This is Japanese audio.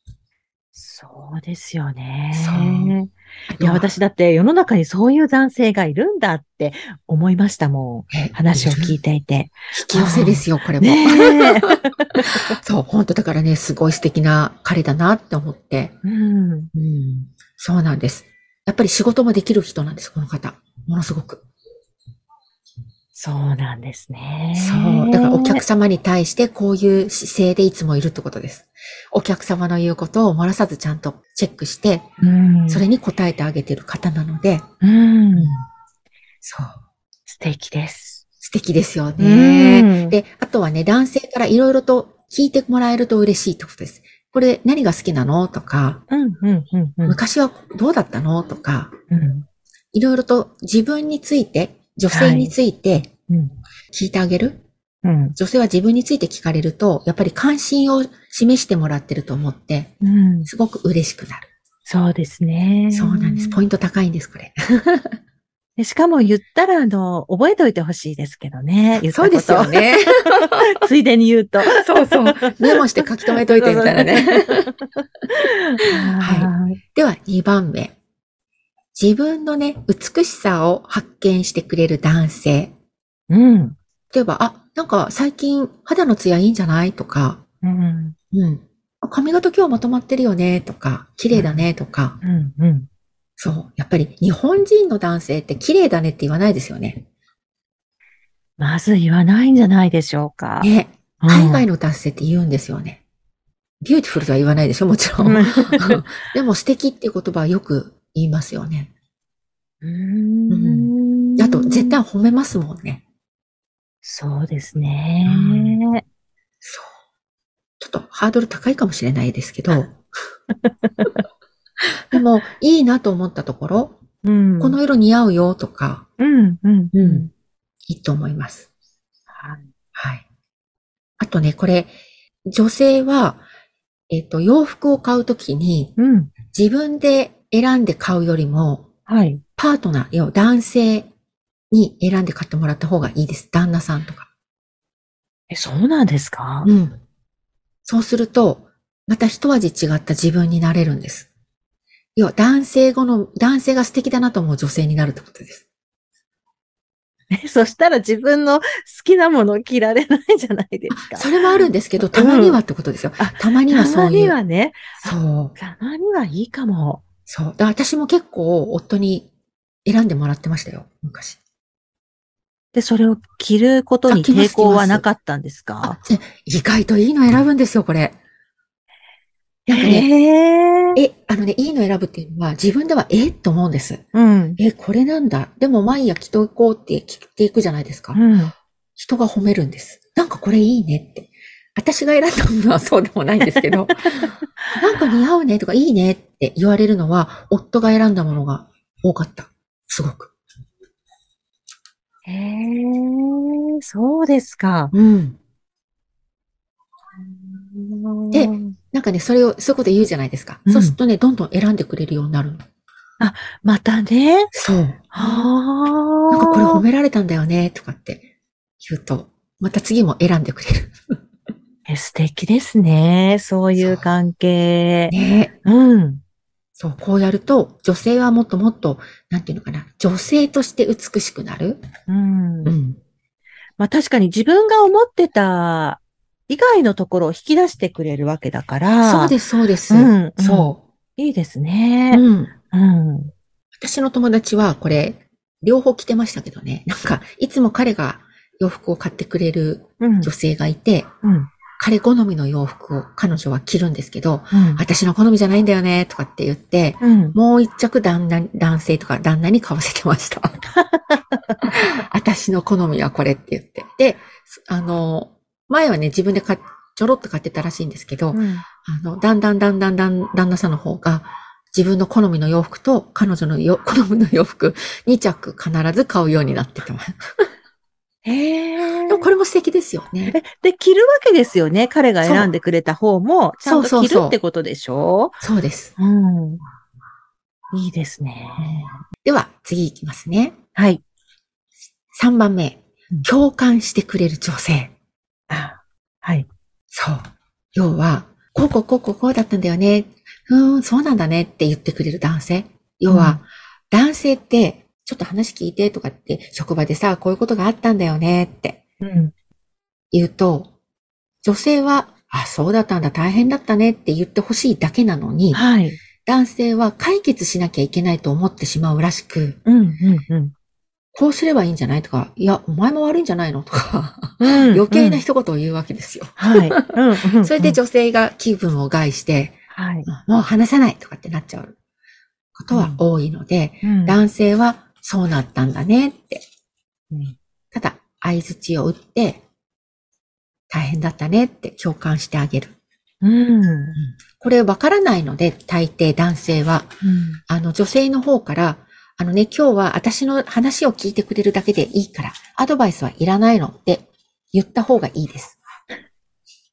そうですよね。そういや、私だって世の中にそういう男性がいるんだって思いましたもえん。話を聞いていて。引き寄せですよ、これも。ねえ。 そう、本当だからね、すごい素敵な彼だなって思って。うん。うん。そうなんです。やっぱり仕事もできる人なんです、この方。ものすごく。そうなんですね。そう。だからお客様に対してこういう姿勢でいつもいるってことです。お客様の言うことを漏らさずちゃんとチェックして、うん。それに応えてあげてる方なので、うん。そう。素敵です。素敵ですよね。うんで、あとはね、男性からいろいろと聞いてもらえると嬉しいってことです。これ何が好きなのとか、うん、うん、うん、うん昔はどうだったのとか、うん。いろいろと自分について、女性についてうん。聞いてあげる、うん。女性は自分について聞かれると、やっぱり関心を示してもらってると思って、うん。すごく嬉しくなる。そうですね。そうなんです。ポイント高いんです、これ。でしかも言ったら、あの、覚えておいてほしいですけどね。言った そうことですよ。ね。ついでに言うと。 そう そう。メモして書き留めといてみたいなね。はい。では、2番目。自分のね、美しさを発見してくれる男性。うん。例えば、あ、なんか最近肌のツヤいいんじゃないとか、うん。うん。髪型今日まとまってるよね、とか、綺麗だね、とか。うん。うん。そう。やっぱり日本人の男性って綺麗だねって言わないですよね。まず言わないんじゃないでしょうか。ね。うん海外の男性って言うんですよね。ビューティフルとは言わないでしょ、もちろ。うんん でも素敵っていう言葉はよく言いますよね。うんあと、絶。対褒めますもんね。そうですね。そう。ちょっとハードル高いかもしれないですけ ど。 でも、いいなと思ったところ、うん。こ、の色似合うよとか、うん。うん。うん。いいと思います。はい。あとね、これ、女性は、えっと、洋服を買うときに、うん。自分で選んで買うよりも、はい。パートナー、要は男性に選んで買ってもらった方がいいです。旦那さんとか。え、そうなんですかうん。そうすると、また一味違った自分になれるんです。要は男性後の、男性が素敵だなと思う女性になるってことです。え そしたら自分の好きなもの着られないじゃないですか。それもあるんですけど、たまにはってことですよ。あたまにはたそまういにう。はね、そう。たまにはいいかも。そう。だから私も結構夫に選んでもらってましたよ、昔。で、それを着ることにあ着ます抵抗着まはすなかったんですかで意外といいの選ぶんですよ、これ。なんかね、へえ。え、あのね、いいの選ぶっていうのは自分ではえと思うんです。うん。え、これなんだ。でも毎夜着とこうって着ていくじゃないですか。うん。人が褒めるんです。なんかこれいいねって。私が選んだものはそうでもないんですけ ど、なんか似合うねとかいいねって言われるのは、夫が選んだものが多かった。すごく。へえ、そうですか。うん。でなんかね、それを、そういうこと言うじゃないですか。うんそうするとね、どんどん選んでくれるようになるの。またね。そう。はあ。なんかこれ褒められたんだよね、とかって言うと、また次も選んでくれる。え素敵ですね。そういそうう関係。ねうん。そう、こうやると、女性はもっともっと、なんていうのかな、女性として美しくなる。うん。ん。まあ確かに自分が思ってた以外のところを引き出してくれるわけだから。そうです、そうです。うんうんそいいですう、ね。うん。うん。私の友達はこれ、両方着てましたけどね。なんか、いつも彼が洋服を買ってくれるうん。女性がいて、うん。彼好みの洋服を彼女は着るんですけど、うん私の好みじゃないんだよね、とかって言って、うん。もう一着旦那に、男性とか旦那に買わせてました。私の好みはこれって言って。で、あの、前はね、自分で買っちょろっと買ってたらしいんですけど、うんあの、だんだんだんだんだん、旦那さんの方が、自分の好みの洋服と彼女のよ好みの洋服2着必ず買うようになってた。へえでも。これも素敵ですよね。えで、着るわけですよね。彼が選んでくれた方も、ちゃんそうとそう着るそうってことでしょそうです。うん。いいですね。では、次いきますね。はい。 3番目うん。共感してくれる女性。あはい。そう。要は、こうこうこうこうこうだったんだよね。うーん、そうなんだねって言ってくれる男性。要は、男性って、ちょっと話聞いてとかって、職場でさ、こういうことがあったんだよねって。うん。言うと、女性は、あ、そうだったんだ、大変だったねって言ってほしいだけなのに、はい。男性は解決しなきゃいけないと思ってしまうらしく、うん、うん、こうすればいいんじゃないとか、いや、お前も悪いんじゃないのとか、うん。余計な人。一言を言うわけですよ。はい。うん、う ん。それでょ、女性が気分を害して、はい。もう話さないとかってなっちゃうことは多いので、うん男性はそうなったんだねって、うんただ相槌を打って、大変だったねって共感してあげる。うん。これわからないので、大抵男性は、あの女性の方から、あのね、今日は私の話を聞いてくれるだけでいいから、アドバイスはいらないのって言った方がいいです。